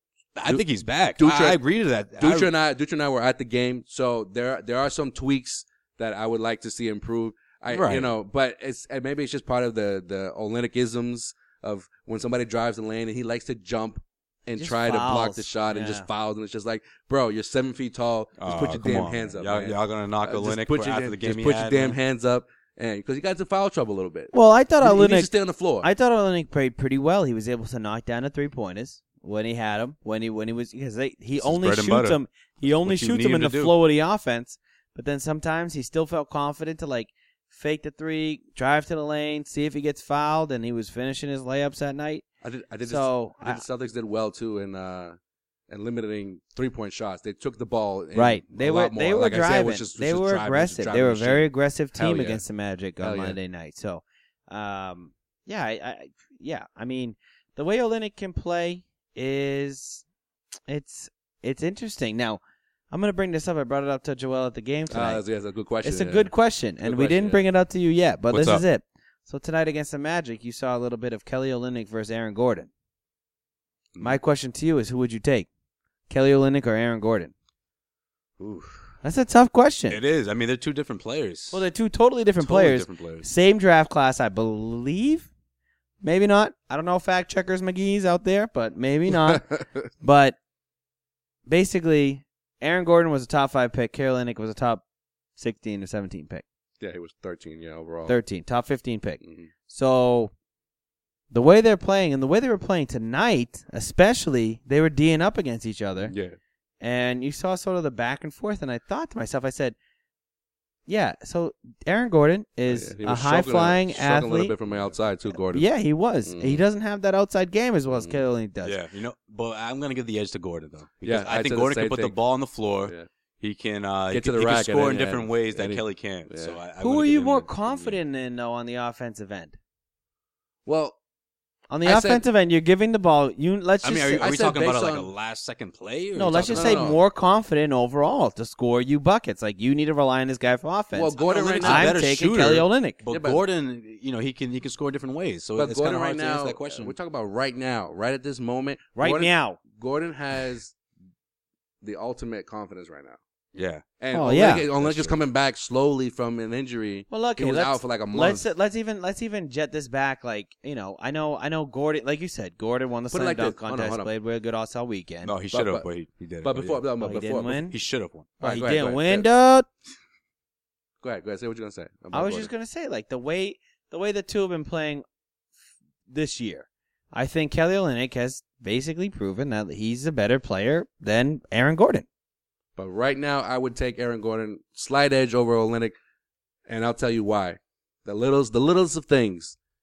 I think he's back. Dutra- I, I agree to that. I- Dutra and I, Dutra and I were at the game, so there there are some tweaks that I would like to see improved. I you Right. know, but it's and maybe it's just part of the the Olympicisms of when somebody drives the lane and he likes to jump and Just try to block fouls. the shot and just Yeah. fouls and it's just like, bro, you're seven feet tall. Just Oh, put your come damn on, hands up. Y'all, man. y'all gonna knock Uh, just Olenek put for your after damn- the game? just he put had, your damn man? hands up and because he got into foul trouble a little bit. Well, I thought He- he, needs to Olenek. stay on the floor. I thought Olenek played pretty well. He was able to knock down the three pointers when he had them. When he when he was because they, he It's his only bread and shoots butter. them. He only What you shoots need them in him the to do. flow of the offense. But then sometimes he still felt confident to like fake the three, drive to the lane, see if he gets fouled, and he was finishing his layups that night. I did. I did. so this, I did the Celtics did well too in uh, in limiting three point shots. They took the ball. And Right. a They were lot they more. were Like Isaiah driving. was just- was they just were driving, just aggressive. driving they were a and very shooting. aggressive team Hell yeah. against the Magic Hell on yeah. Monday night. So, um, yeah, I, I, yeah, I mean, the way Olenek can play is, it's it's interesting. Now, I'm gonna bring this up. I brought it up to Joel at the game Uh, tonight. that's, that's a good question. it's a yeah. good question, and we question, didn't yeah. bring it up to you yet, but What's this is it. So tonight against the Magic, you saw a little bit of Kelly Olynyk versus Aaron Gordon. Mm-hmm. My question to you is, who would you take, Kelly Olynyk or Aaron Gordon? Ooh. That's a tough question. It is. I mean, they're two different players. Well, they're two totally different Totally players. Different players. Same draft class, I believe. Maybe not. I don't know fact checkers McGee's out there, but maybe not. but basically, Aaron Gordon was a top five pick. Karolinick was a top 16 or 17 pick. yeah, he was thirteen. Yeah, overall. 13, top 15 pick. Mhm. So the way they're playing and the way they were playing tonight, especially, they were D'ing up against each other. Yeah. and you saw sort of the back and forth. And I thought to myself, I said, "Yeah, so Aaron Gordon is Oh, Yeah, he a was high struggling- flying struggling A little athlete. Uh, bit from the outside too, Gordon. Yeah, he was. He Mhm. doesn't have that outside game as well as Mhm. Kelly does. Yeah, you know, but I'm gonna give the edge to Gordon though. Yeah, Because I I'd say think the Gordon can same put the thing. ball on the floor. Yeah. He can uh, he Get to can, the he can rack and score then- in different and- ways that and he- Kelly can't. yeah. So I, I'm Who gonna are give you him more the- confident in though on the offensive end? Well, On the I said- offensive end, you're giving the ball. You let's I just mean, are, say, you- are I we said talking about based like a on- last second play? Or no, are we let's just talking say no, no. more confident overall to score you buckets. Like you need to rely on this guy for offense. Well, Gordon I'm right not a now. I'm better taking shooter, Kelly Olynyk. But, Yeah, but- Gordon, you know, he can he can score in different ways. So But it's kind Gordon of right hard to now. answer that question. We're talking about right now, right at this moment. Right Gordon, now, Gordon has the ultimate confidence right now. yeah, And Oh, Olenek- yeah. Olenek That's is true. coming back slowly from an injury. Well, look, He hey, was let's- out for like a month. Let's let's even let's even jet this back. Like you know, I know I know Gordon. Like you said, Gordon won the Put it slam like dunk this. Hold on, contest. hold on. Played real good all star weekend. no, he But- should have, but- but he, he didn't. but before, yeah. no, but Oh, he before, didn't win. Oh, he should have won. All right, he go ahead, didn't go ahead, win, go dude. Go ahead, go ahead. Say what you're gonna say. I was just gonna say, like the way the way the two have been playing this year, I think Kelly Olynyk has basically proven that he's a better player than Aaron Gordon. But right now, I would take Aaron Gordon slight edge over Olenek, and I'll tell you why. The littles, the littles of things,